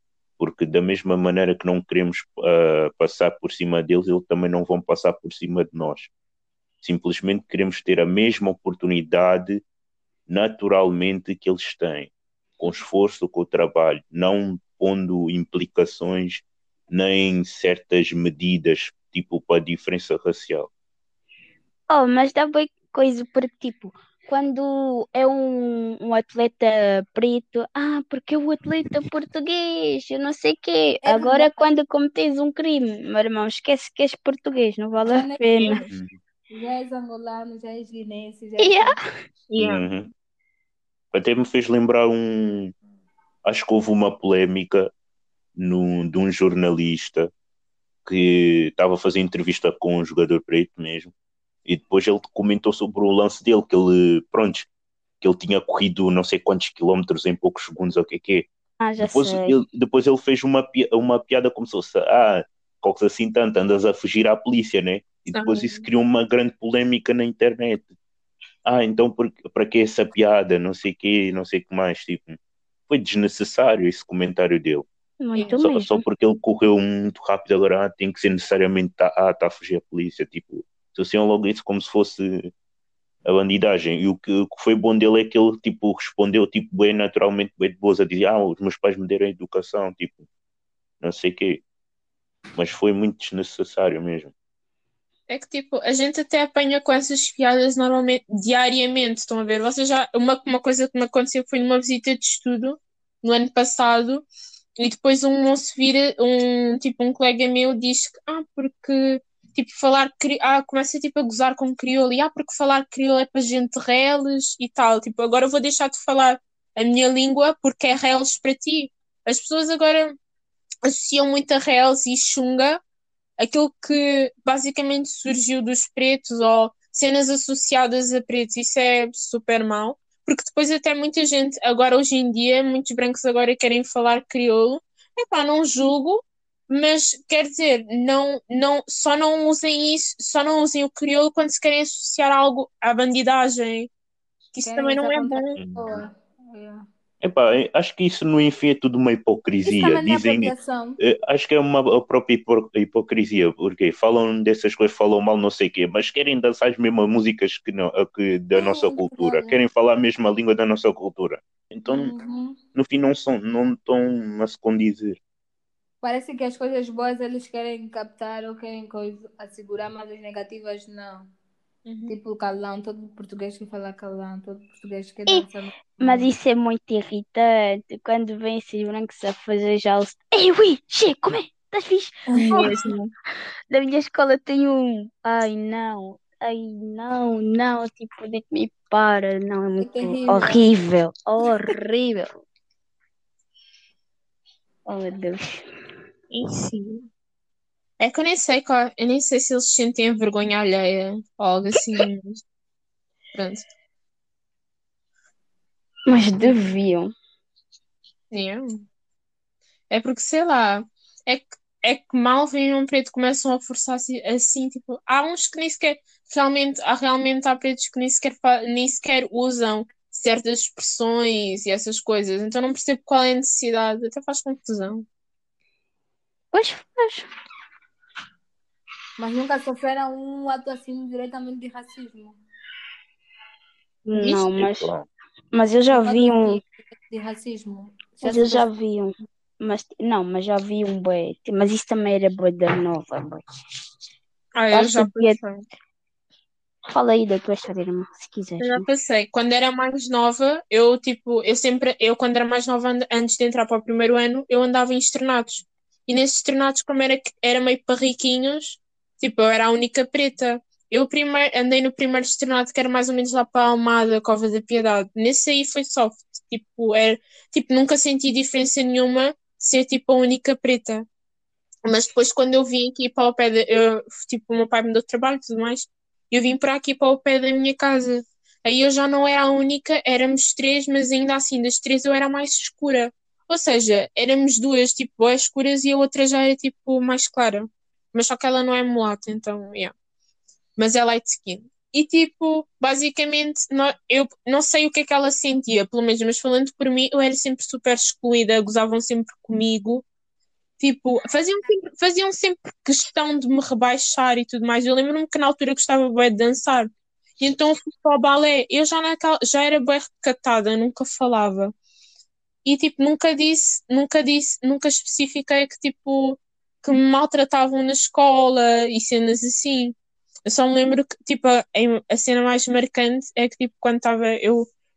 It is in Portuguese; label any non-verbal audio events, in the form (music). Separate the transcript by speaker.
Speaker 1: porque da mesma maneira que não queremos ah, passar por cima deles, eles também não vão passar por cima de nós. Simplesmente queremos ter a mesma oportunidade naturalmente que eles têm, com esforço, com o trabalho, não pondo implicações nem certas medidas, tipo para a diferença racial.
Speaker 2: Oh, mas dá bem coisa, porque tipo, quando é um, um atleta preto, ah, porque é o atleta (laughs) português, eu não sei quê.
Speaker 3: É
Speaker 2: Agora, quando cometes um crime, meu irmão, esquece que és português, não vale a pena.
Speaker 3: és. Já és angolano, já és guinense, já
Speaker 2: Yeah.
Speaker 3: és...
Speaker 1: Uhum. Até me fez lembrar um. Acho que houve uma polémica no, de um jornalista que estava a fazer entrevista com um jogador preto mesmo, e depois ele comentou sobre o lance dele, que ele, pronto, que ele tinha corrido não sei quantos quilómetros em poucos segundos, ou o que é que é.
Speaker 2: Ah, já
Speaker 1: Depois
Speaker 2: sei.
Speaker 1: ele, depois ele fez uma, uma piada como se fosse, ah, coisa assim tanto, andas a fugir à polícia, né? E depois
Speaker 4: Ah.
Speaker 1: isso criou uma grande polémica na internet. Ah, então para que essa piada? Não sei o quê, não sei o que mais. Tipo, foi desnecessário esse comentário dele.
Speaker 2: Muito
Speaker 1: Só,
Speaker 2: mesmo.
Speaker 1: só porque ele correu muito rápido agora ah, tem que ser necessariamente tá, ah, tá a fugir à polícia. Tipo, associam logo isso como se fosse a bandidagem. E o que, o que foi bom dele é que ele tipo, respondeu tipo, bem naturalmente, bem de boas, a dizer, ah, os meus pais me deram educação, tipo, não sei o quê. Mas foi muito desnecessário mesmo.
Speaker 4: É que tipo, a gente até apanha com essas piadas normalmente, diariamente, estão a ver? Vocês já, uma, uma coisa que me aconteceu foi numa visita de estudo no ano passado, e depois um moço vira, um tipo, um colega meu diz que, ah, porque tipo, falar, ah, começa tipo a gozar com crioulo, e ah, porque falar crioulo é para gente reles e tal, tipo, agora eu vou deixar de falar a minha língua porque é reles para ti. As pessoas agora associam muito a reles e chunga aquilo que basicamente surgiu dos pretos ou cenas associadas a pretos, isso é super mau, porque depois até muita gente, agora hoje em dia, muitos brancos agora querem falar crioulo, epá, não julgo, mas quer dizer, não, não, só não usem isso, só não usem o crioulo quando se querem associar algo à bandidagem, que isso
Speaker 3: Querem
Speaker 4: também não é bom.
Speaker 3: pessoa.
Speaker 1: Epá, eh, acho que isso no enfim é tudo uma hipocrisia.
Speaker 3: é
Speaker 1: Dizem, eh, acho que é uma própria hipo- hipocrisia, porque falam dessas coisas, falam mal, não sei o quê, mas querem dançar as mesmas músicas que, não, a que da
Speaker 3: É,
Speaker 1: nossa
Speaker 3: é
Speaker 1: cultura,
Speaker 3: verdade.
Speaker 1: querem falar a mesma língua da nossa cultura. Então,
Speaker 3: Uhum.
Speaker 1: no fim, não são, não estão a se condizer.
Speaker 3: Parece que as coisas boas eles querem captar ou querem coisa, assegurar, mas as negativas não.
Speaker 4: Uhum.
Speaker 3: Tipo calão, todo português que fala calão, todo português que
Speaker 2: E-
Speaker 3: dança. no-
Speaker 2: Mas isso é muito irritante quando vêm esses brancos a fazer já o. Ei, ui, che, como é? Estás fixe?
Speaker 4: Mesmo.
Speaker 2: Da minha escola tem um. Ai, não. Ai, não, não. Tipo, nem me para. Não, é muito
Speaker 3: terrível.
Speaker 2: horrível. Horrível. (laughs) Oh, meu Deus.
Speaker 4: Enfim. É que eu nem sei qual, eu nem sei se eles sentem vergonha alheia ou algo assim. mas Pronto.
Speaker 2: Mas deviam.
Speaker 4: Yeah. É porque, sei lá, é que, é que mal vem um preto começam a forçar assim, tipo, há uns que nem sequer, realmente, há realmente há pretos que nem sequer, nem sequer usam certas expressões e essas coisas, então não percebo qual é a necessidade, até faz confusão.
Speaker 2: Pois faz.
Speaker 3: Mas nunca sofreram um ato assim diretamente de racismo.
Speaker 2: Não, mas, mas eu já vi um.
Speaker 3: de, racismo.
Speaker 2: Mas eu já vi um. Mas, não, mas já vi um bué. Mas isso também era bué da nova, bué.
Speaker 4: Ah, eu
Speaker 2: Acho
Speaker 4: já
Speaker 2: que
Speaker 4: passei.
Speaker 2: Fala aí da tua história, irmã, se quiseres.
Speaker 4: Eu já passei. Quando era mais nova, eu tipo, eu sempre, eu quando era mais nova, and- antes de entrar para o primeiro ano, eu andava em externatos. E nesses externatos, como era, que- era meio parriquinhos, tipo, eu era a única preta. Eu primeiro, andei no primeiro externato, que era mais ou menos lá para a Almada, Cova da Piedade. Nesse aí foi soft. Tipo, era, tipo, nunca senti diferença nenhuma ser tipo a única preta. Mas depois, quando eu vim aqui para o pé de, eu, tipo, o meu pai me deu trabalho e tudo mais, eu vim para aqui para o pé da minha casa. Aí eu já não era a única, éramos três, mas ainda assim, das três eu era mais escura. Ou seja, éramos duas, tipo, escuras e a outra já era, tipo, mais clara. Mas só que ela não é mulata, então, yeah. Mas é light skin. E, tipo, basicamente, nó- eu não sei o que é que ela sentia, pelo menos, mas falando por mim, eu era sempre super excluída, gozavam sempre comigo. Tipo, faziam sempre, faziam sempre questão de me rebaixar e tudo mais. Eu lembro-me que na altura gostava bem de dançar. E então fui para o balé. Eu já, naquela, já era bem recatada, nunca falava. E tipo, nunca disse, nunca disse, nunca especifiquei que tipo, que me maltratavam na escola e cenas assim. Eu só me lembro que, tipo, a, a cena mais marcante é que, tipo, quando estava eu,